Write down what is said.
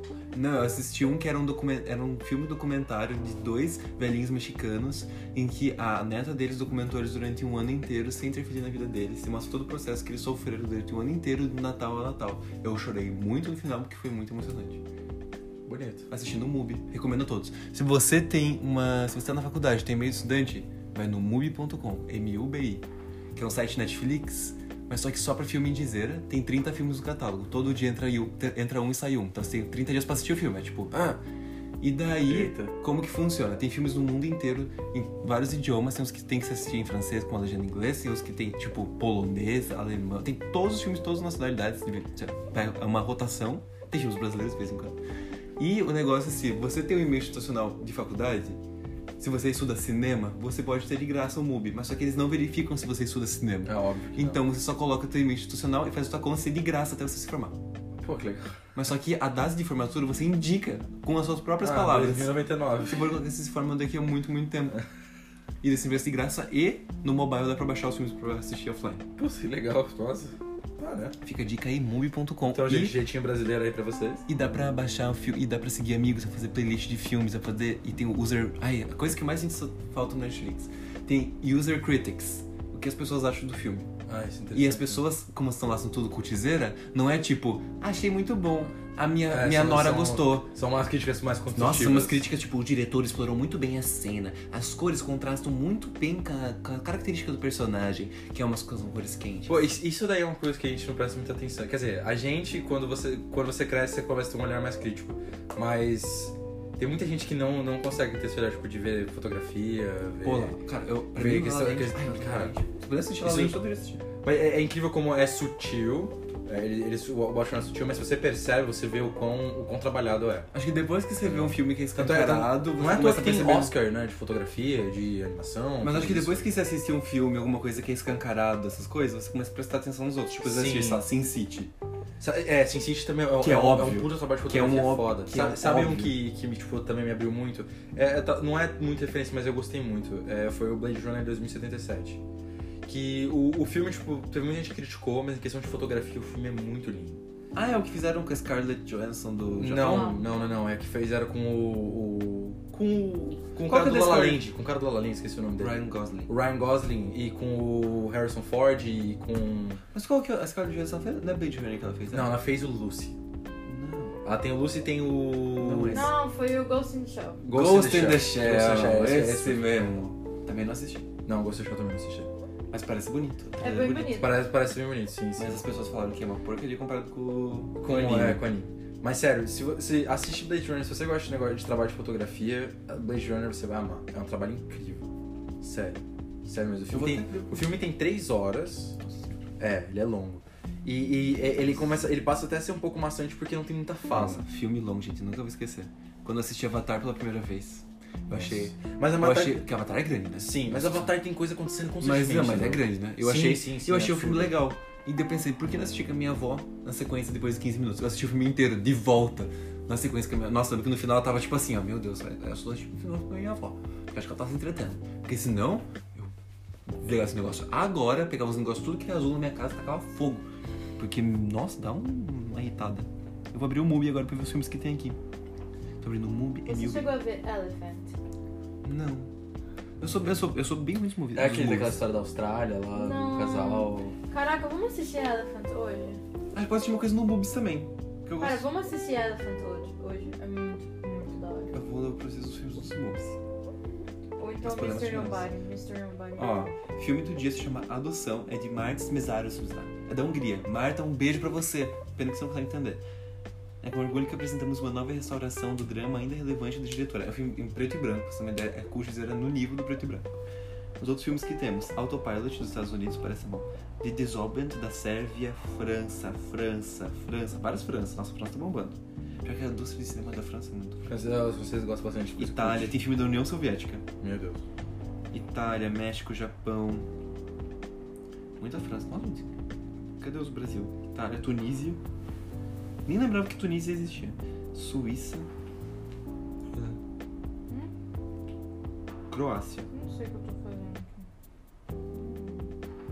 Não, eu assisti um que era um, documen- era um filme documentário de dois velhinhos mexicanos em que a neta deles documentou eles durante um ano inteiro sem interferir na vida deles. E mostra todo o processo que eles sofreram durante um ano inteiro, de Natal a Natal. Eu chorei muito no final porque foi muito emocionante. Bonito. Assistindo o MUBI, recomendo a todos. Se você tem uma. Se você tá na faculdade tem meio de estudante, vai no mubi.com, M-U-B-I, que é um site Netflix. Mas só que só pra filme indizeira, tem 30 filmes no catálogo. Todo dia entra, e um- entra um e sai um. Então você tem 30 dias pra assistir o filme. É tipo, ah. E daí, Eita. como que funciona? Tem filmes no mundo inteiro, em vários idiomas. Tem os que tem que se assistir em francês com a legenda em inglês. Tem os que tem, tipo, polonês, alemão. Tem todos os filmes, todas as nacionalidades. É uma rotação. Tem filmes brasileiros de vez em quando. E o negócio é se você tem um e-mail institucional de faculdade, se você estuda cinema, você pode ter de graça o MUBI, mas só que eles não verificam se você estuda cinema. É óbvio. que não. Então você só coloca o teu e-mail institucional e faz a tua conta ser de graça até você se formar. Pô, que legal. Mas só que a data de formatura você indica com as suas próprias Ah, palavras. 2099. Se for você se forma daqui a muito, muito tempo. E desse investe de graça e no mobile dá pra baixar os filmes pra assistir offline. Putz, que legal. Nossa. Ah, né? Fica a dica aí, mubi.com. Então, e... gente, jeitinho brasileiro aí pra vocês. E dá pra baixar o filme, e dá pra seguir amigos, dá pra fazer playlist de filmes, dá pra fazer. E tem o user. Ai, a coisa que mais a gente só- falta no Netflix. Tem user critics. O que as pessoas acham do filme. Ah, isso é interessante. E as pessoas, como estão lá, são tudo cultizeira, não é tipo, achei muito bom, a minha, É, minha são- nora são- gostou. São umas críticas mais construtivas. Nossa, umas críticas tipo, o diretor explorou muito bem a cena, as cores contrastam muito bem com a, com a característica do personagem, que é umas coisas cores quentes. Pô, isso isso daí é uma coisa que a gente não presta muita atenção. Quer dizer, a gente, quando você, quando você cresce, você começa a ter um olhar mais crítico. Mas tem muita gente que não, não consegue ter esse olhar, tipo, de ver fotografia, ver... Pô, lá, cara, eu. Pra Vê mim, é questão- La La Land- questão- Ai, cara, Se pudesse assistir La La isso- Land, eu poderia assistir. Mas é, é incrível como é sutil. É, ele, ele, su- o Watchmen é sutil, mas se você percebe, você vê o quão, o quão trabalhado é. Acho que depois que você vê um filme que é Tanto é, escancarado, não você é à toa começa que a tem perceber. Oscar, né? De fotografia, de animação. Mas tudo acho que isso. depois que você assistir um filme, alguma coisa que é escancarado, essas coisas, você começa a prestar atenção nos outros. Tipo, você Sim. assiste, sei lá, Sin City. Sa- É, Sin City também é, um- Que é um- um óbvio. puta trabalho de Que é um fotografia óbvio. foda. Que é sabe sabe um óbvio. que, que me, tipo, também me abriu muito? É, tá- não é muita referência, mas eu gostei muito. É, foi o Blade Runner 2077. Que o, o filme, tipo, teve muita gente que criticou, mas em questão de fotografia, o filme é muito lindo. Ah, é o que fizeram com a Scarlett Johansson do Japão? Não, não, não, não. É que fizeram com o. o com o. Com o Qual cara que do é desse La La cara? Land. Com o cara do La La Land, esqueci o nome dele. Ryan Gosling. O Ryan Gosling e com o Harrison Ford e com. Mas qual que é a Scarlett Johansson fez? Não é Blade Runner que ela fez, né? Não, ela fez o Lucy. Não. Ela tem o Lucy e tem o. Não, é. esse- Não, foi o Ghost in the Shell. Ghost, in the Shell. Ghost in the Shell, Esse, esse- esse- mesmo. Também não assisti. Não, Ghost in the Shell também não assisti. Mas parece bonito. É bem bonito. Parece, parece bem bonito, sim, sim. Mas as pessoas falaram que é uma porcaria comparado com, com, com, o anime. é, com anime. Mas sério, se você assiste Blade Runner, se você gosta de negócio de trabalho de fotografia, Blade Runner você vai amar. É um trabalho incrível. Sério. Sério mesmo. O Eu vou filme, tem, ter que- o filme tem três horas. É, ele é longo. E, e é- ele começa. Ele passa até a ser um pouco maçante porque não tem muita fala. Nossa, filme longo, gente, nunca vou esquecer. Quando eu assisti Avatar pela primeira vez, eu achei. Mas a Eu Avatar. achei. Porque Avatar é grande, né? Sim, mas Avatar tem coisa acontecendo Mas, constantemente. não, mas é né? grande, né? Eu Sim, achei, sim, sim, eu achei o filme absurdo. legal. E daí eu pensei, por que não assistir com a minha avó na sequência depois de 15 minutos? Eu assisti o filme inteiro, de volta, na sequência com a minha Nossa, lembro que no final ela tava tipo assim, ó, meu Deus, eu só assisti o final com a minha avó. Porque acho que ela tava se entretendo. Porque senão, eu pegava esse negócio agora, pegava os negócios tudo que é azul na minha casa e tacava fogo. Porque, nossa, dá um- uma irritada. Eu vou abrir o Mubi agora pra ver os filmes que tem aqui. Tô abrindo o Mubi, é Você Mubi. chegou a ver Elephant? Não. Eu sou, eu, sou, eu sou bem ruim dos movidos. É aquele daquela história da Austrália lá, Não. do casal. Caraca, vamos assistir Elephant hoje? A gente pode assistir uma coisa no Boobs também. Que eu Cara, gosto. vamos assistir Elephant hoje. hoje. É muito, muito da hora. Eu vou eu preciso dos filmes dos Boobs. Ou então Mas podemos assistir Mr. Nobody. Mr. Nobody. Ó, filme do dia se chama Adoção, é de Martes Mesaros É da Hungria. Marta, um beijo pra você. Pena que você não consegue entender. É com orgulho que apresentamos uma nova restauração do drama ainda relevante do diretor. É um filme em preto e branco, pra você ter uma ideia, é cujo era no nível do preto e branco. Os outros filmes que temos, Autopilot dos Estados Unidos, parece bom. The Desobedient da Sérvia, França, França, França, várias Franças. Nossa, a França tá bombando. Pior que é a indústria de cinema da França é muito. Mas, ah, se Vocês gostam bastante de Itália, tem filme da União Soviética. Meu Deus. Itália, México, Japão. Muita França. Nossa, gente. Cadê os Brasil? Itália, Tunísia. Nem lembrava que Tunísia existia. Suíça. Croácia. Não sei o que eu tô fazendo.